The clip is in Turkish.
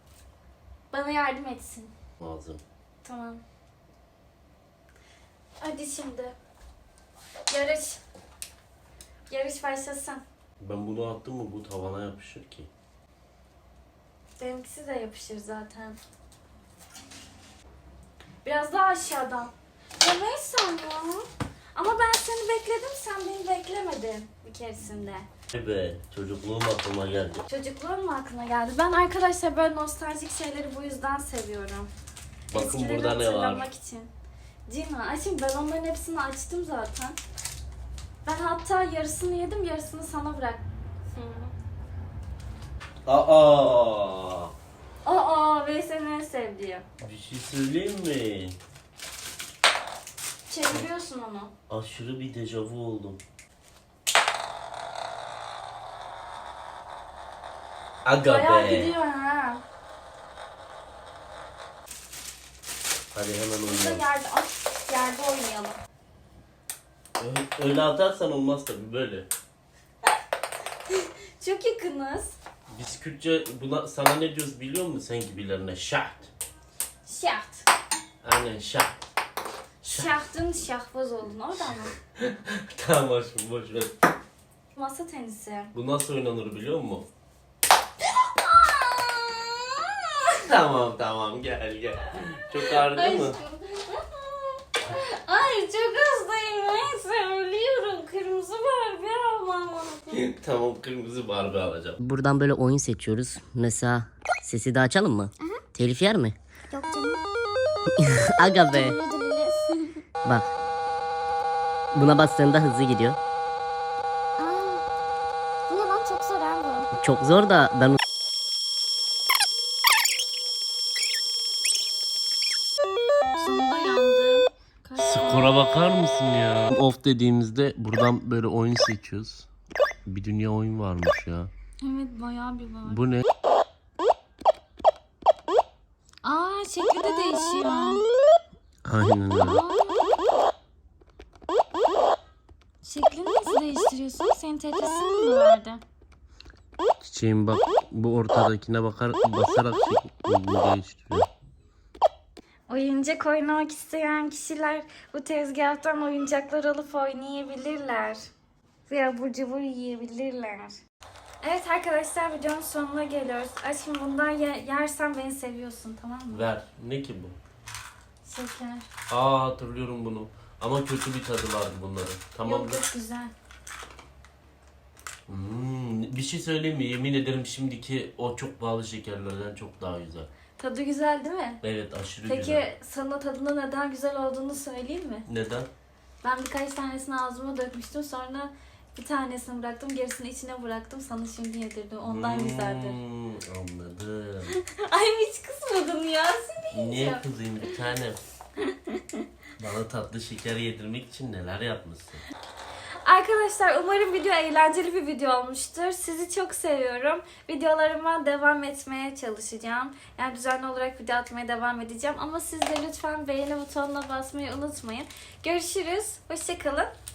bana yardım etsin. Lazım. Tamam. Hadi şimdi. Yarış. Yarış başlasın. Ben bunu attım mı bu tavana yapışır ki. Benimkisi de yapışır zaten. Biraz daha aşağıdan. Ya neyse ya. Ama ben seni bekledim, sen beni beklemedin bir keresinde. Evet. Çocukluğum aklıma geldi. Çocukluğum mu aklına geldi? Ben arkadaşlar böyle nostaljik şeyleri bu yüzden seviyorum. Bakın Eskileri burada ne var? hatırlamak için. Cina, ay şimdi ben onların hepsini açtım zaten. Ben hatta yarısını yedim, yarısını sana bırak. Aa! Aa, Veysel'in en sevdiği. Bir şey söyleyeyim mi? Çeviriyorsun onu. Aşırı bir dejavu oldum. Aga Bayağı be. gidiyor ha. Hadi hemen Burada oynayalım. yerde, ay, yerde oynayalım. Öyle- Öyle atarsan olmaz tabii böyle. Çok yakınız. Biz Kürtçe buna sana ne diyoruz biliyor musun sen gibilerine? Şaht. Şaht. Aynen şaht. Şahtın şahbaz oldun oradan mı? tamam aşkım boş ver. Masa tenisi. Bu nasıl oynanır biliyor musun? tamam tamam gel gel. Çok ağrıdı mı? Aşkım. Ay çok neyse ölüyorum. Kırmızı Barbie almam lazım. tamam kırmızı Barbie alacağım. Buradan böyle oyun seçiyoruz. Mesela sesi de açalım mı? Telif yer mi? Yok canım. Aga be. Bak. Buna bastığında hızlı gidiyor. Bu ne lan çok zor ha bu. Çok zor da ben dediğimizde buradan böyle oyun seçiyoruz. Bir dünya oyun varmış ya. Evet bayağı bir var. Bu ne? Aa şekli de değişiyor. Aynen öyle. Aa. Şeklini nasıl değiştiriyorsun? Senin tetrisini mi verdi? Çiçeğim bak bu ortadakine bakar basarak şeklini değiştiriyor. Oyuncak oynamak isteyen kişiler bu tezgahtan oyuncaklar alıp oynayabilirler. Ve abur cubur yiyebilirler. Evet arkadaşlar videonun sonuna geliyoruz. Aşkım bundan ye- yersen beni seviyorsun tamam mı? Ver. Ne ki bu? Şeker. Aa hatırlıyorum bunu. Ama kötü bir tadı vardı bunların. Tamam Yok mı? yok güzel. Hmm, bir şey söyleyeyim mi? Yemin ederim şimdiki o çok pahalı şekerlerden çok daha güzel. Tadı güzel değil mi? Evet aşırı Peki güzel. sana tadında neden güzel olduğunu söyleyeyim mi? Neden? Ben birkaç tanesini ağzıma dökmüştüm sonra bir tanesini bıraktım gerisini içine bıraktım sana şimdi yedirdim ondan güzeldir. Hmm, anladım. Ay hiç kısmadın ya seni Niye kızayım bir tane? Bana tatlı şeker yedirmek için neler yapmışsın? Arkadaşlar umarım video eğlenceli bir video olmuştur. Sizi çok seviyorum. Videolarıma devam etmeye çalışacağım. Yani düzenli olarak video atmaya devam edeceğim. Ama siz de lütfen beğeni butonuna basmayı unutmayın. Görüşürüz. Hoşçakalın.